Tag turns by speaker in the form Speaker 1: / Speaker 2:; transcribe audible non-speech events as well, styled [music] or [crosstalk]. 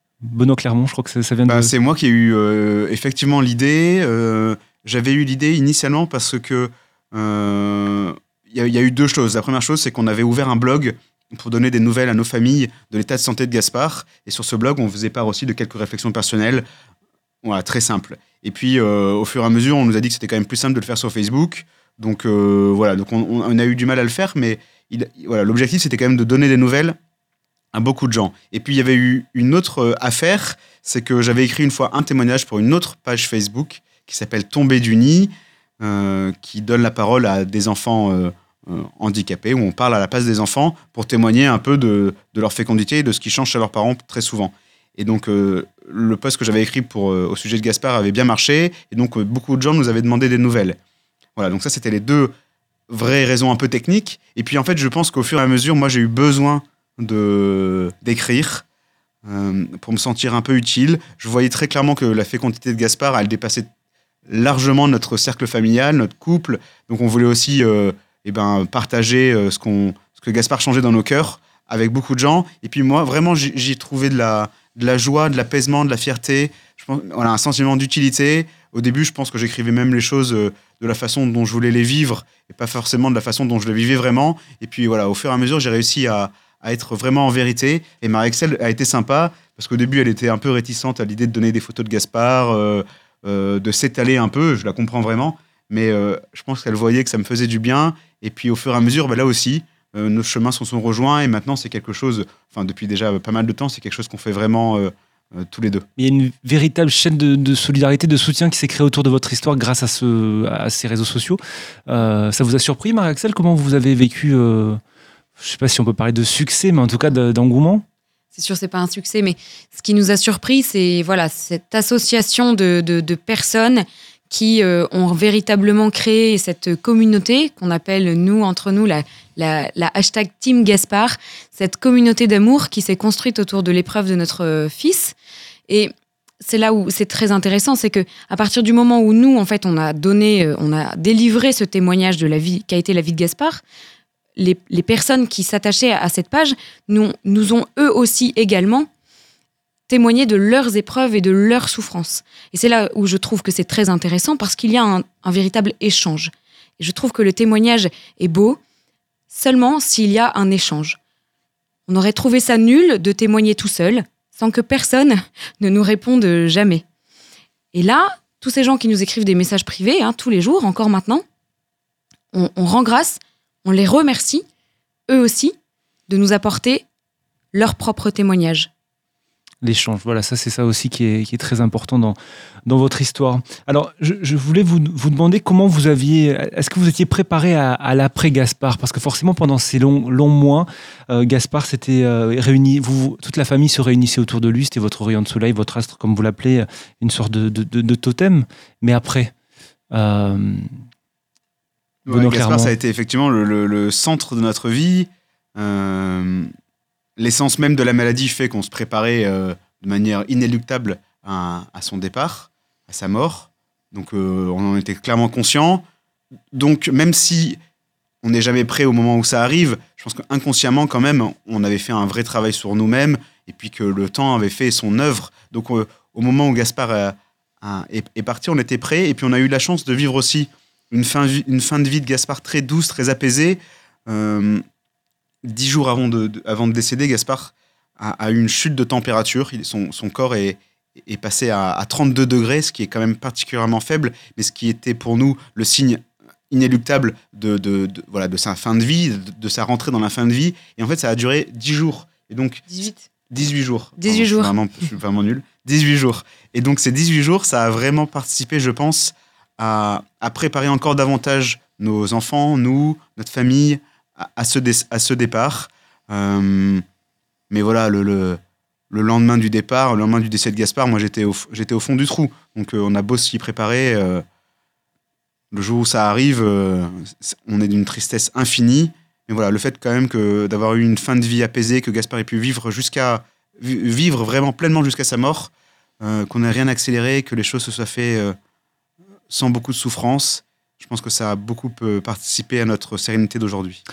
Speaker 1: Benoît Clermont, je crois que ça, ça vient de...
Speaker 2: Bah, c'est moi qui ai eu euh, effectivement l'idée. euh, J'avais eu l'idée initialement parce que euh, il y, a- il y a eu deux choses. La première chose, c'est qu'on avait ouvert un blog pour donner des nouvelles à nos familles de l'état de santé de Gaspard. Et sur ce blog, on faisait part aussi de quelques réflexions personnelles, voilà, très simples. Et puis, euh, au fur et à mesure, on nous a dit que c'était quand même plus simple de le faire sur Facebook. Donc euh, voilà, donc on, a eu du mal à le faire, mais il- voilà, l'objectif c'était quand même de donner des nouvelles à beaucoup de gens. Et puis il y avait eu une autre euh, affaire, c'est que j'avais écrit une fois un témoignage pour une autre page Facebook qui s'appelle Tomber du nid, qui donne la parole à des enfants handicapés, où on parle à la place des enfants pour témoigner un peu de, leur fécondité et de ce qui change chez leurs parents très souvent. Et donc euh, le post que j'avais écrit pour, euh, au sujet de Gaspard avait bien marché, et donc euh, beaucoup de gens nous avaient demandé des nouvelles. Voilà, donc ça c'était les deux vraies raisons un peu techniques. Et puis en fait, je pense qu'au fur et à mesure, moi j'ai eu besoin de d'écrire euh, pour me sentir un peu utile. Je voyais très clairement que la fécondité de Gaspard, elle dépassait largement notre cercle familial, notre couple. Donc on voulait aussi euh, eh ben, partager euh, ce, ce que Gaspard changeait dans nos cœurs avec beaucoup de gens. Et puis moi, vraiment, j'y ai trouvé de la, de la joie, de l'apaisement, de la fierté. Je voilà, un sentiment d'utilité. Au début, je pense que j'écrivais même les choses euh, de la façon dont je voulais les vivre et pas forcément de la façon dont je les vivais vraiment. Et puis voilà, au fur et à mesure, j'ai réussi à, être vraiment en vérité. Et Marie-Excel a été sympa parce qu'au début, elle était un peu réticente à l'idée de donner des photos de Gaspard, euh, de s'étaler un peu. Je la comprends vraiment. Mais euh, je pense qu'elle voyait que ça me faisait du bien. Et puis au fur et à mesure, bah, là aussi, euh, nos chemins se sont rejoints. Et maintenant, c'est quelque chose, enfin depuis déjà pas mal de temps, c'est quelque chose qu'on fait vraiment euh, euh, tous les deux.
Speaker 1: Il y a une véritable chaîne de, de solidarité, de soutien qui s'est créée autour de votre histoire grâce à, ce, à ces réseaux sociaux. Euh, ça vous a surpris, Marie-Axel Comment vous avez vécu, euh, je ne sais pas si on peut parler de succès, mais en tout cas de- d'engouement?
Speaker 3: C'est sûr, c'est pas un succès, mais ce qui nous a surpris, c'est voilà cette association de, de- de personnes qui euh, ont véritablement créé cette communauté qu'on appelle nous entre nous la, la, hashtag Team Gaspard, cette communauté d'amour qui s'est construite autour de l'épreuve de notre euh, fils. Et c'est là où c'est très intéressant, c'est que à partir du moment où nous, en fait, on a donné, euh, on a délivré ce témoignage de la vie qu'a été la vie de Gaspard, les, les personnes qui s'attachaient à cette page nous, nous ont eux aussi également témoigné de leurs épreuves et de leurs souffrances. Et c'est là où je trouve que c'est très intéressant parce qu'il y a un, un véritable échange. Et je trouve que le témoignage est beau seulement s'il y a un échange. On aurait trouvé ça nul de témoigner tout seul, sans que personne [laughs] ne nous réponde jamais. Et là, tous ces gens qui nous écrivent des messages privés, hein, tous les jours, encore maintenant, on, on rend grâce, on les remercie, eux aussi, de nous apporter leur propre témoignage.
Speaker 1: L'échange, voilà, ça c'est ça aussi qui est, qui est très important dans, dans votre histoire. Alors, je, je voulais vous, vous demander comment vous aviez, est-ce que vous étiez préparé à, à l'après Gaspard? Parce que forcément, pendant ces longs, longs mois, euh, Gaspard s'était euh, réuni, vous, toute la famille se réunissait autour de lui, c'était votre rayon de soleil, votre astre, comme vous l'appelez, une sorte de, de, de- de totem. Mais après, euh,
Speaker 2: Ouais, Gaspard, ça a été effectivement le, le- le centre de notre vie. Euh, L'essence même de la maladie fait qu'on se préparait euh, de manière inéluctable à, son départ, à sa mort. Donc euh, on en était clairement conscient. Donc même si on n'est jamais prêt au moment où ça arrive, je pense qu'inconsciemment quand même, on avait fait un vrai travail sur nous-mêmes et puis que le temps avait fait son œuvre. Donc euh, au moment où Gaspard est, parti, on était prêt et puis on a eu la chance de vivre aussi une fin, une fin de vie de Gaspard très douce, très apaisée. Dix jours avant de, de- avant de décéder, Gaspard a, a eu une chute de température. Son, son corps est, est passé à, à 32 degrés, ce qui est quand même particulièrement faible, mais ce qui était pour nous le signe inéluctable de, de- de- voilà, de sa fin de vie, de, de sa rentrée dans la fin de vie. Et en fait, ça a duré dix jours. Et donc,
Speaker 3: 18.
Speaker 2: 18 jours.
Speaker 3: 18
Speaker 2: Pardon, je suis
Speaker 3: jours.
Speaker 2: vraiment- Je suis vraiment nul. 18 jours. Et donc, ces 18 jours, ça a vraiment participé, je pense, à, à préparer encore davantage nos enfants, nous, notre famille, à, ce, à ce départ. Euh, mais voilà, le, le, le lendemain du départ, le lendemain du décès de Gaspard, moi, j'étais au, au fond du trou. Donc, euh, on a beau s'y préparer. euh, le jour où ça arrive, on est d'une tristesse infinie. Mais voilà, le fait quand même que d'avoir eu une fin de vie apaisée, que Gaspard ait pu vivre jusqu'à vi- vivre vraiment pleinement jusqu'à sa mort, qu'on n'ait rien accéléré, que les choses se soient faites sans beaucoup de souffrance, je pense que ça a beaucoup euh, participé à notre sérénité d'aujourd'hui.